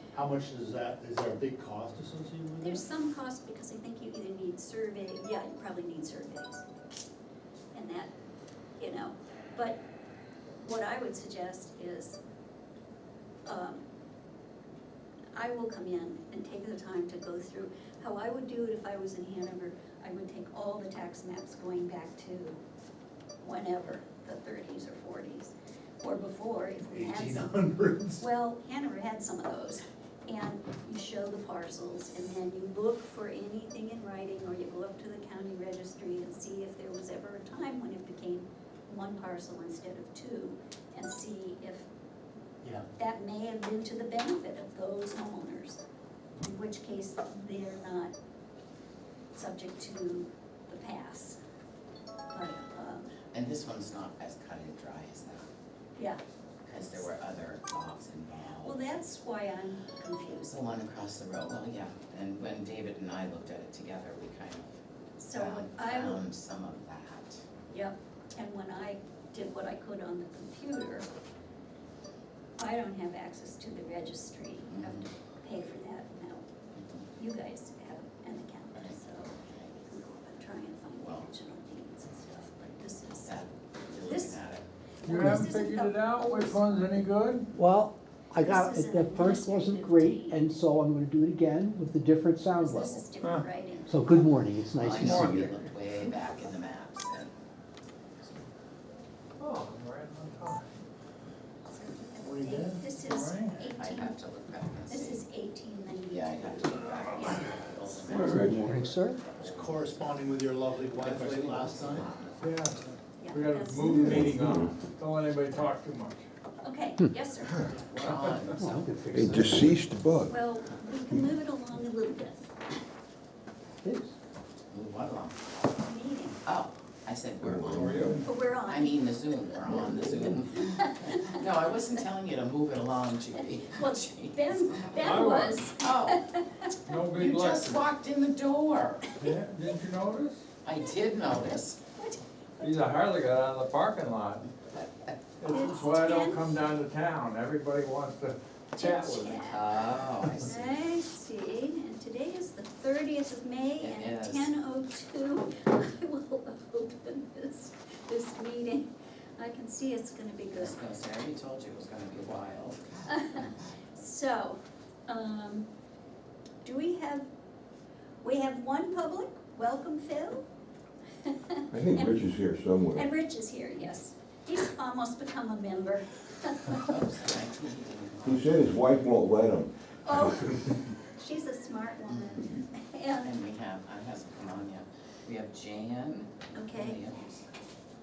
How much is that, is there a big cost associated with there's it? some cost, because I think you either need survey, yeah, you probably need surveys. And that, you know, but what I would suggest is, um, I will come in and take the time to go through, how I would do it if I was in Hanover, I would take all the tax maps going back to whenever, the thirties or forties, or before, if we had Eighteen some. hundreds? Well, Hanover had some of those, and you show the parcels, and then you look for anything in writing, or you go up to the county registry and see if there was ever a time when it became one parcel instead of two, and see if Yeah, that may have been to the benefit of those homeowners, in which case they're not subject to the pass. But, um, And this one's not as cut and dry as that, yeah, because there were other lots involved. well, that's why I'm It's confused, the one across the road, well, yeah, and when David and I looked at it together, we kind of so um, found, I would found some of that. Yep, and when I did what I could on the computer, I don't have access to the registry, you have to pay for that now. You guys have an account, so we go up and try and find Well. the original deeds and stuff, but this is. That, you're This- looking at it. You this haven't isn't figured the it out, which oldest- one's any good? Well, I got, This is the an first wasn't administrative great, deed. and so I'm gonna do it again with the different sound This level. is different Huh. writing. So good morning, it's nice I to know, see we you. looked way back in the maps and, Oh, I'm right on time. So you have What do you to do? pay- This is Alright. I eighteen, have to look back and this see. is eighteen ninety-two. Yeah, I have to look back and see the old maps. Good morning, sir. it's corresponding with your lovely wife late last time. Yeah, Yeah, we gotta that's- move the meeting on, don't let anybody talk too much. Okay, yes, sir. Ron, Well, we can fix A that. deceased bug. Well, we can move it along a little bit, Thanks. move one along. meeting, Oh, I said we're on. but we're on. I mean the Zoom, we're on the Zoom. No, I wasn't telling you to move it along, Judy. Well, Ben, Ben I was. was, Oh, No you big just lecture. walked in the door. Yeah, Didn't you notice? I did notice. He's a hardly got out of the parking lot. This It's is why ten. I don't come down to town, everybody wants to chat with me. Oh, I see. I see, and today is the thirtieth of May, It and at is. ten oh two, I will open this, this meeting. I can see it's gonna be I good. was gonna say, I already told you it was gonna be wild. So, um, do we have, we have one public, welcome Phil? I think And- Rich is here somewhere. And Rich is here, yes, he's almost become a member. Oops, I didn't He even- said his wife won't let him. Oh, she's a smart woman, and, And we have, I hasn't come on yet. We have Jan okay. Williams.